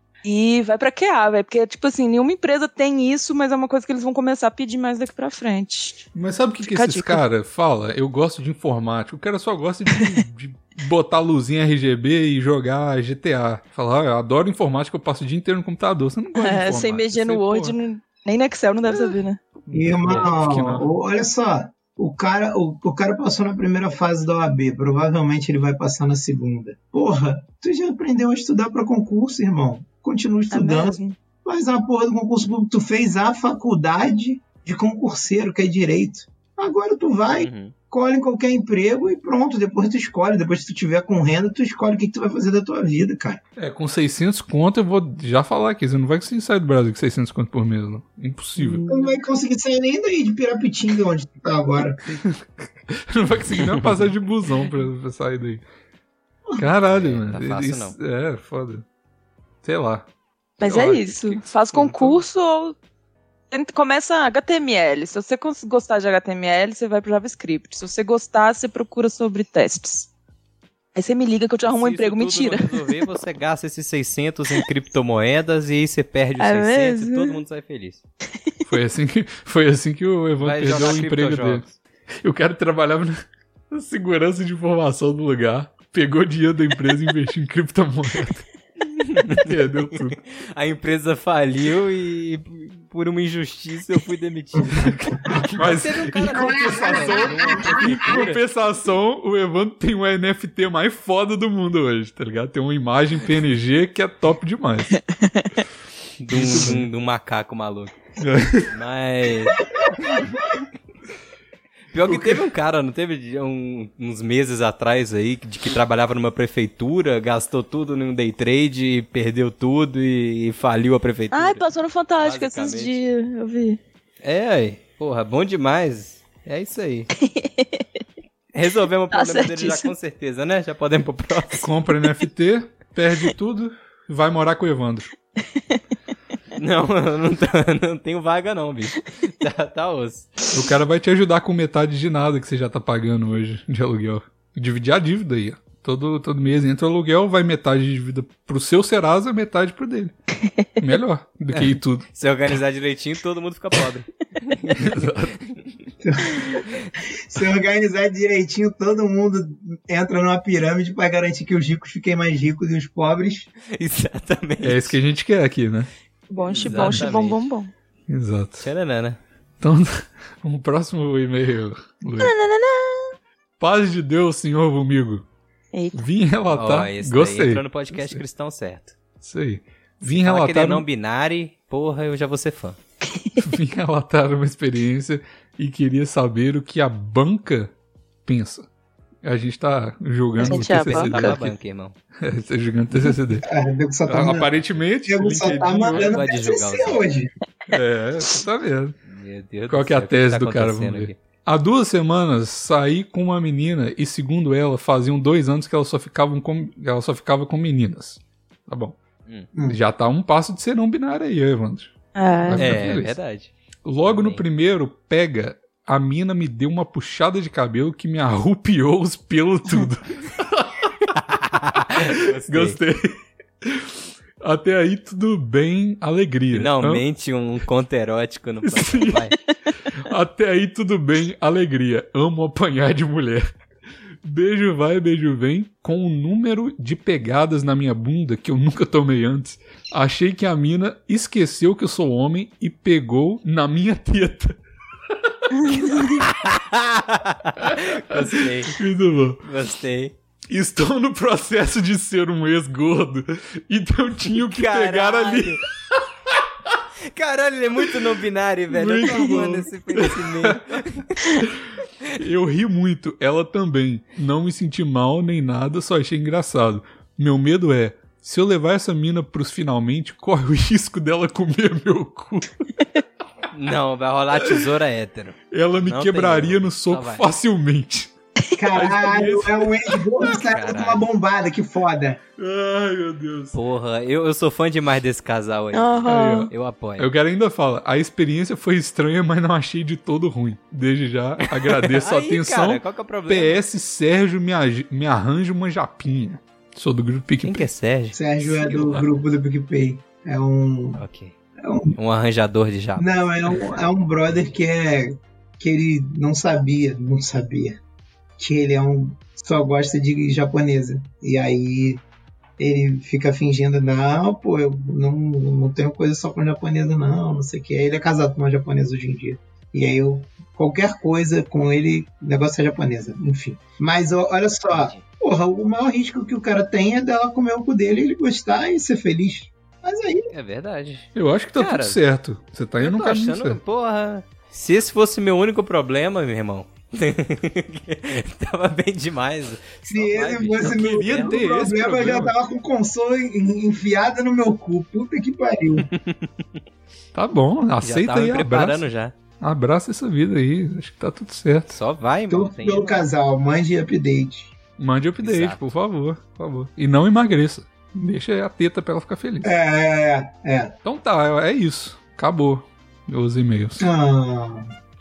E vai pra QA, velho, porque, tipo assim, nenhuma empresa tem isso, mas é uma coisa que eles vão começar a pedir mais daqui pra frente. Mas sabe o que, que Fica a esses dica. caras falam? Eu gosto de informática. O cara só gosta de, de botar luzinha RGB e jogar GTA. Falar, ah, eu adoro informática, eu passo o dia inteiro no computador. Você não gosta de É, informática. sem mexer no você, É. Word, porra, não- nem no Excel não deve saber, né? acho que Irmão, não. o- olha só. O cara, o, o cara passou na primeira fase da OAB, provavelmente ele vai passar na segunda. Porra, tu já aprendeu a estudar pra concurso, irmão. Continua É estudando. mesmo. Faz uma porra do concurso público. Tu fez a faculdade de concurseiro, que é direito. Agora tu vai, Uhum. colhe em qualquer emprego e pronto. Depois tu escolhe. Depois que tu tiver com renda, tu escolhe o que, que tu vai fazer da tua vida, cara. né? É, com 600 conto eu vou já falar aqui. Você não vai conseguir sair do Brasil com 600 conto por mês, não. Impossível. Hum. Tu não vai conseguir sair nem daí de Pirapitinga, onde tu tá agora. não vai conseguir nem uma passagem de busão pra, pra sair daí. Caralho, É, mano. tá fácil, É, foda. Sei lá. Mas Olha, é que- isso. que- Faz que- que- concurso ou. tenta- Começa HTML. Se você cons- gostar de HTML, você vai pro JavaScript. Se você gostar, você procura sobre testes. Aí você me liga que eu te arrumo um Se isso emprego. tudo Mentira. não resolver, você gasta esses 600 em criptomoedas e aí você perde os É 600 e mesmo? todo mundo sai feliz. Foi assim que, foi assim que o Evan Vai perdeu jogar o emprego dele. criptojogos. O cara trabalhava na segurança de informação do lugar, pegou dinheiro da empresa e investiu em criptomoeda. Perdeu tudo. A empresa faliu e por uma injustiça eu fui demitido. Mas Teve um em cara- compensação, em compensação, o Evandro tem um o NFT mais foda do mundo hoje, tá ligado? Tem uma imagem PNG que é top demais. de um, de um- de um macaco maluco. Mas. Pior que teve um cara, não teve de- um- uns meses atrás aí, de que trabalhava numa prefeitura, gastou tudo num day trade, perdeu tudo e, e faliu a prefeitura. Ai, passou no Fantástico esses Basicamente. dias. Eu vi. É, aí. porra, bom demais. É isso aí. Resolvemos o Tá problema dele já certíssimo. com certeza, né? Já podemos pro próximo. Compra NFT, perde tudo e vai morar com o Evandro. Não, eu não, tô- não tenho vaga não, bicho. Tá, tá osso. O cara vai te ajudar com metade de nada que você já tá pagando hoje de aluguel. Dividir a dívida aí, ó. Todo, todo mês entra o aluguel, vai metade de dívida pro seu Serasa, metade pro dele. Melhor do que ir tudo. Se organizar direitinho, todo mundo fica pobre. Se organizar direitinho, todo mundo entra numa pirâmide pra garantir que os ricos fiquem mais ricos e os pobres. Exatamente. É isso que a gente quer aqui, né? Bom, chibom, chibom, Exatamente. bom, bom. Exato. Tcharanana. Então, um próximo e-mail, Luiz. Paz de Deus, senhor comigo. Eita. Vim relatar. Ó, esse daí tá. Gostei. entrou no podcast Gostei. cristão certo. Isso aí. Vim Fala que ele é relatar. não binário, porra, eu já vou ser fã. vim relatar uma experiência e queria saber o que a banca pensa. A gente tá A julgando o gente é a TCC Tá banca. na dele aqui. banca, irmão. É, tá julgando o TCC dele. Cara, o nego só tá, mandando- o Aparentemente, nego só tá LinkedIn hoje- mandando vai divulgar TCC os- hoje. É, você tá vendo. Meu Deus Qual do que é a céu, o que tese tá do cara? acontecendo Vamos ver. aqui? Há duas semanas saí com uma menina e, segundo ela, faziam dois anos que ela só ficava com, ela só ficava com meninas. Tá bom. Hum. Hum. Já tá um passo de ser não binário aí, Evandro. É. Vai ficar É, é Tá feliz. verdade. Logo no Também. primeiro, pega, a mina me deu uma puxada de cabelo que me arrupiou os pelos tudo. Gostei. Até aí tudo bem, alegria. Finalmente um conto erótico no Sim. papai. Am- Até aí tudo bem, alegria. Amo apanhar de mulher. Beijo vai, beijo vem, com o número de pegadas na minha bunda que eu nunca tomei antes. Achei que a mina esqueceu que eu sou homem e pegou na minha teta. Gostei, Muito bom. gostei. Estou no processo de ser um ex-gordo, então tinha o que pegar ali. Caralho, ele é muito não binário, velho. eu tô Muito bom. amando esse conhecimento. Eu ri muito, ela também. Não me senti mal nem nada, só achei engraçado. Meu medo é, se eu levar essa mina pros finalmente, corre o risco dela comer meu cu. Não, vai rolar tesoura hétero. Ela me Não tem quebraria erro. no soco Só vai. facilmente. Caralho, é o ex-gordo saindo com uma Caralho. bombada, que foda. Ai, meu Deus. Porra, eu, eu sou fã demais desse casal aí. Aham. Aí, Eu apoio. Eu quero ainda falar, a experiência foi estranha, mas não achei de todo ruim. Desde já, agradeço a Aí, atenção. Cara, qual que é o problema? PS Sérgio me, aj- me arranja uma japinha. Sou do grupo Quem PicPay. que é Sérgio? Sérgio é Sei do lá. grupo do PicPay. É um. Ok. Um arranjador de japa. Não, é um, é um brother que é. que ele não sabia, não sabia. Que ele é um. só gosta de japonesa. E aí ele fica fingindo, não, pô, eu não, não tenho coisa só com japonesa, não, não sei o que. Ele é casado com uma japonesa hoje em dia. E aí eu. Qualquer coisa com ele, o negócio é japonesa, enfim. Mas ó, olha só, porra, o maior risco que o cara tem é dela comer o cu dele, ele gostar e ser feliz. Mas aí É verdade. Eu acho que tá Cara, tudo certo. Você tá indo Eu no tô caminho achando, certo. porra. Se esse fosse meu único problema, meu irmão. tava bem demais. Se Não vai, ele bicho, fosse eu meu queria único ter problema, esse eu já problema. tava com o console en- enfiada no meu cu. Puta que pariu. Tá bom, já aceita tava aí, me preparando abraça. já. Abraça essa vida aí. Acho que tá tudo certo. Só vai, Então, mano. Tem... pelo casal, mande update. Mande update, Exato. por favor. Por favor. E não emagreça. Deixa a teta pra ela ficar feliz. É, é. Então tá, é isso. Acabou os e-mails.